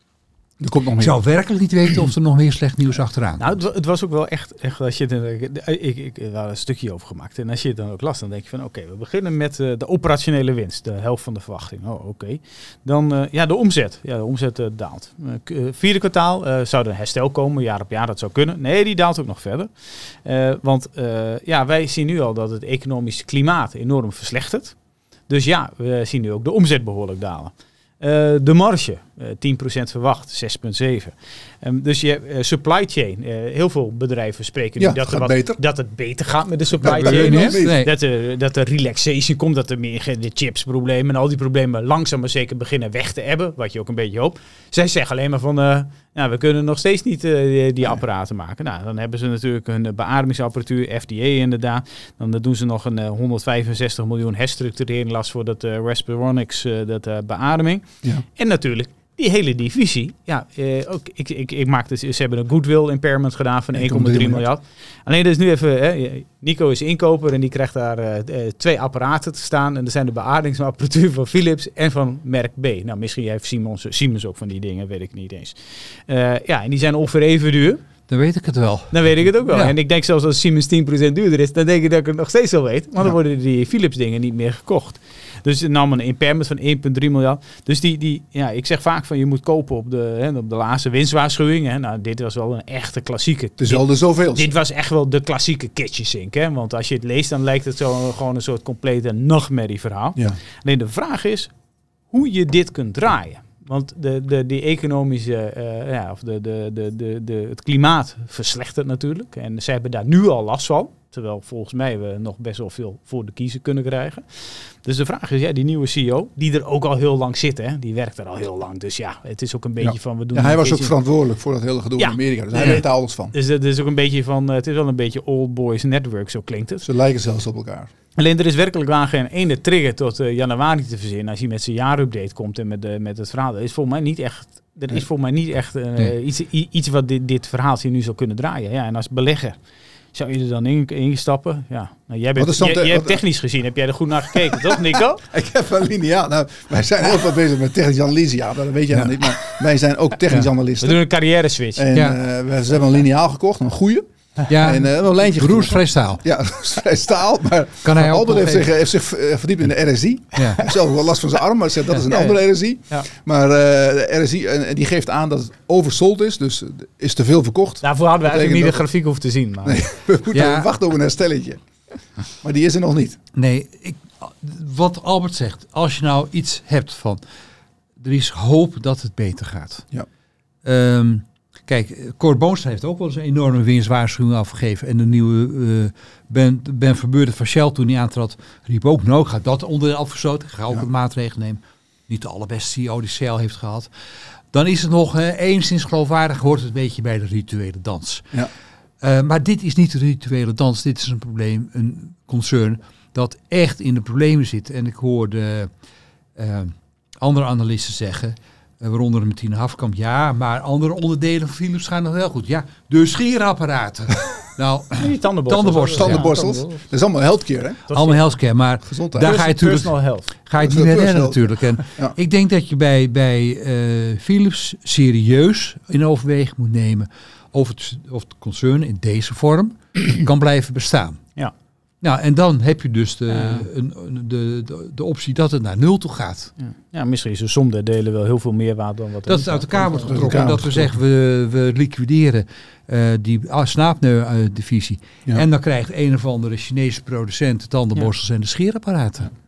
Er komt nog Ik zou werkelijk niet weten of er nog meer slecht nieuws achteraan Nou, het, wa- het was ook wel echt, echt als je er- ik, ik, ik had een stukje over gemaakt. En als je het dan ook las, dan denk je van oké, we beginnen met eh, de operationele winst, de helft van de verwachting. Oh, oké. Dan eh, ja, de omzet. Ja, de omzet eh, daalt. Eh, eh, vierde kwartaal eh, zou er een herstel komen, jaar op jaar, dat zou kunnen. Nee, die daalt ook nog verder. Eh, want eh, ja, wij zien nu al dat het economisch klimaat enorm verslechtert. Dus ja, we zien nu ook de omzet behoorlijk dalen. Eh, de marge, eh 10% verwacht, 6,7. Ehm, dus je eh, supply chain, eh, heel veel bedrijven spreken nu Ja, dat, gaat er wat, beter. dat het beter gaat met de supply Dat chain. Nee. Dat, er, dat er relaxation komt, dat er meer de chipsproblemen en al die problemen langzaam maar zeker beginnen weg te hebben. Wat je ook een beetje hoopt. Zij zeggen alleen maar van, eh, nou, we kunnen nog steeds niet eh, die, die apparaten maken. Nou, dan hebben ze natuurlijk hun eh, beademingsapparatuur, FDA inderdaad. Dan eh, doen ze nog een eh, 165 miljoen herstructurering last voor dat eh Respironics, eh, dat eh, beademing. Ja. En natuurlijk die hele divisie. Ja, eh, ook, ik, ik, ik maak dus, ze hebben een goodwill impairment gedaan van 1,3 miljard. Alleen is nu even, hè, Nico is inkoper en die krijgt daar eh, eh, twee apparaten te staan. En er zijn de beademingsapparatuur van Philips en van merk B. Nou, misschien heeft Siemens, Siemens ook van die dingen, weet ik niet eens. Ja, en die zijn ongeveer even duur. Dan weet ik het wel. Dan weet ik het ook wel. Ja. En ik denk zelfs als Siemens 10% duurder is, dan denk ik dat ik het nog steeds wel weet. Want dan Ja. worden die Philips dingen niet meer gekocht. Dus het nam een impairment van 1,3 miljard. Dus die, die, ja, ik zeg vaak van je moet kopen op de, hè, op de laatste winstwaarschuwing. Hè. Nou, dit was wel een echte klassieke. De zoveel. Dit was echt wel de klassieke kitchen sink. Hè? Want als je het leest, dan lijkt het zo gewoon een soort complete nachtmerrie verhaal. Ja. Alleen de vraag is hoe je dit kunt draaien. Want de, de, die economische, eh, ja, of de, de, de, de, de, het klimaat verslechtert natuurlijk. En ze hebben daar nu al last van. Terwijl volgens mij we nog best wel veel voor de kiezer kunnen krijgen. Dus de vraag is, ja, die nieuwe CEO, die er ook al heel lang zit, hè, die werkt er al heel lang. Dus ja, het is ook een beetje Ja. van, we doen Ja, hij was ook verantwoordelijk voor dat hele gedoe Ja. in Amerika. Dus hij Nee. weet daar alles van. Dus het is ook een beetje van, eh, het is wel een beetje old boys network, zo klinkt het. Ze lijken zelfs op elkaar. Alleen er is werkelijk waar geen ene trigger tot eh, januari te verzinnen. Als hij met zijn jaarupdate komt en met, de, met het verhaal. Dat is voor mij niet echt. Er Nee. is voor mij niet echt eh, Nee. iets, iets wat dit, dit verhaaltje nu zou kunnen draaien. Ja, en als belegger zou je er dan in, instappen? Ja, nou, jij, bent, jij, jij hebt technisch gezien, heb jij er goed naar gekeken, toch Nico? Ik heb een lineaal. Nou, wij zijn heel veel bezig met technische analyse. Ja, dat weet je Ja. nog niet. Maar wij zijn ook technisch Ja. We analisten. doen een carrière switch. En Ja. eh, we ze hebben een lineaal gekocht, een goede. Ja, En eh, een lijntje getrokken. roersvrij staal. Ja, staal. Maar Kan hij Albert heeft zich, heeft zich verdiept in de RSI. Ja. Zelf wel last van zijn arm, maar zegt dat is een Ja, ja. andere RSI. Ja. Maar eh, de RSI en, die geeft aan dat het oversold is. Dus er is te veel verkocht. Daarvoor hadden we eigenlijk niet de grafiek hoeven te zien. Maar Nee, we moeten Ja. wachten op een herstelletje. Maar die is er nog niet. Nee, ik, wat Albert zegt, als je nou iets hebt van, er is hoop dat het beter gaat. Ja. Ehm, kijk, Boonstra heeft ook wel eens een enorme winstwaarschuwing afgegeven. En de nieuwe eh, Ben, ben Verbeurde van Shell toen hij aantrad, riep ook, nou ik ga dat onderdeel afgesloten. Ik ga ook Ja. een maatregel nemen. Niet de allerbeste CEO die Shell heeft gehad. Dan is het nog eh, enigszins geloofwaardig, hoort het een beetje bij de rituele dans. Ja. Eh, maar dit is niet de rituele dans. Dit is een probleem, een concern dat echt in de problemen zit. En ik hoorde andere analisten zeggen, waaronder Martine Hafkamp, ja, maar andere onderdelen van Philips gaan nog wel goed. Ja, de scherapparaten. nou, die tandenborstels. Tandenborstels, Tandenborstels. Dat is allemaal healthcare, hè? Dat allemaal healthcare, maar Gezondheid. Daar ga je natuurlijk- Personal health. ga je het Dat niet is meer wel redden natuurlijk. En Ja. ik denk dat je bij, bij eh, Philips serieus in overweging moet nemen of het, of het concern in deze vorm kan blijven bestaan. Ja. Nou, en dan heb je dus de, Ja. een, de, de, de optie dat het naar nul toe gaat. Ja. ja, misschien is de som der delen wel heel veel meer waard dan wat er Dat het uit elkaar wordt getrokken. En dat we zeggen, we, we liquideren eh, die snaapneu-divisie. Ja. En dan krijgt een of andere Chinese producent de tandenborstels en de scheerapparaten.